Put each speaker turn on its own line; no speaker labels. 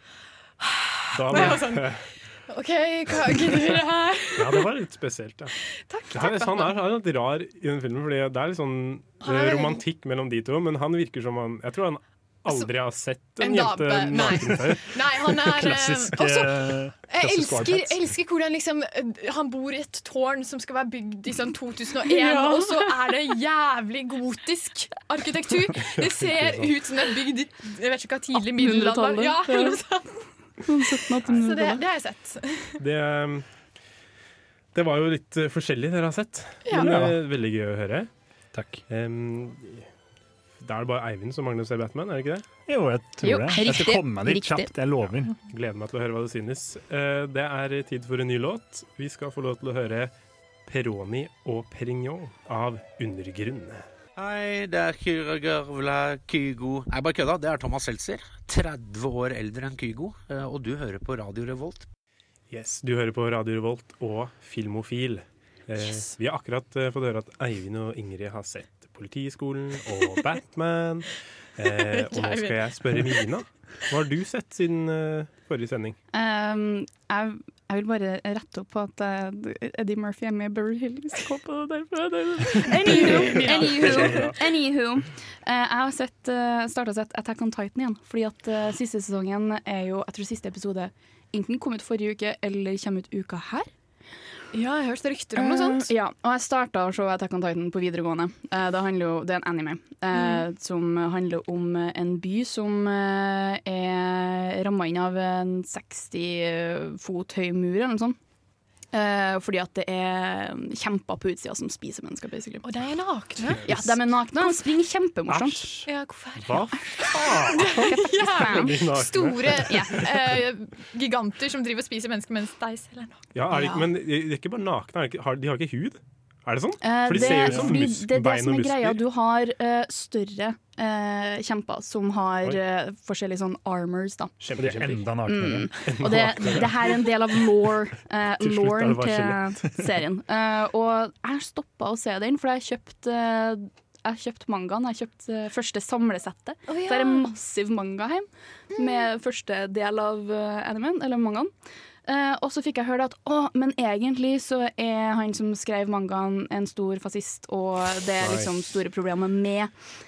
Da
Og jeg var sånn OK, hva gidder det her?
Ja, det var litt spesielt, ja.
Takk.
Det her, han er, han er litt rar i den filmen, Fordi det er litt sånn eh, romantikk mellom de to, men han virker som han Jeg tror han aldri har sett en,
en
jente naken før.
Nei, han er eh,
Klassisk
også,
eh,
Jeg
klassisk
elsker, elsker hvordan liksom eh, Han bor i et tårn som skal være bygd i sånn 2001, og så er det jævlig gotisk arkitektur. Det ser ut som det er bygd i jeg vet ikke hva tidlig middelalder. Ja,
Ja.
Så det, det har jeg sett.
Det, um, det var jo litt forskjellig dere har sett,
Ja.
men eh, veldig gøy å høre.
Takk.
Um, da er det bare Eivind som mangler å se Batman, er det ikke det?
Jo, jeg tror
Jo,
det. Jeg skal komme meg dit
riktig.
kjapt, jeg lover.
Gleder meg til å høre hva du synes. Eh, det er tid for en ny låt. Vi skal få lov til å høre Peroni og Perignon av Undergrunn.
Hei, det er Kyragørvla Kygo Nei, bare kødda. Det er Thomas Seltzer. 30 år eldre enn Kygo. eh, Og du hører på Radio Revolt.
Yes, Du hører på Radio Revolt og Filmofil. Yes. Vi har akkurat eh, fått høre at Eivind og Ingrid har sett Politiskolen og Batman. Eh, og nå skal jeg spørre Mina. Hva har du sett siden uh, forrige sending?
Um, jeg, jeg vil bare rette opp på at uh, Eddie Murphy er med i Beverly Hills Cop. Anywho, anywho, anywho. Eh, jeg har sett, uh, starta å sett Attack on Titan igjen. Fordi at siste sesongen er jo Jeg tror siste episode enten kom ut forrige uke eller kommer ut uka her.
Ja, jeg har hørt rykter om noe sånt.
Eh, ja, og jeg starta å se Attack on Titan på videregående. Uh, det, handler jo, det er en anime eh, som handler om en by som er ramma inn av en 60 fot høy mur eller noe sånt. Eh, fordi at det er kjemper på utsida som spiser mennesker, basically.
Og de er nakne.
Ja, de er nakne og springer kjempemorsomt.
Æsj!
Ja, hvorfor er det
Hva faen? ja.
Store eh, giganter som driver og spiser mennesker mens de selv er nakne.
Ja, er det, men de er ikke bare nakne, de har ikke hud? Er det sånn?
Eh,
For de
det,
ser ut som
fordi det er det
bein
som er greia. Du har uh, større uh, kjemper som har uh, forskjellige sånn armors, da.
Kjemper, kjemper.
Kjempe,
er enda naknere.
Og det, det her er en del av law, uh,
Til slutt
til serien. Eh, og jeg har stoppa å se den, for jeg har kjøpt eh, jeg har kjøpt mangaen. Jeg har kjøpt første samlesettet.
Oh,
Det er en massiv manga hjemme med første del av uh, animen, eller mangaen. Eh, og så fikk jeg høre at å, men egentlig så er han som skrev mangaen en stor fascist, og det er liksom store problemer med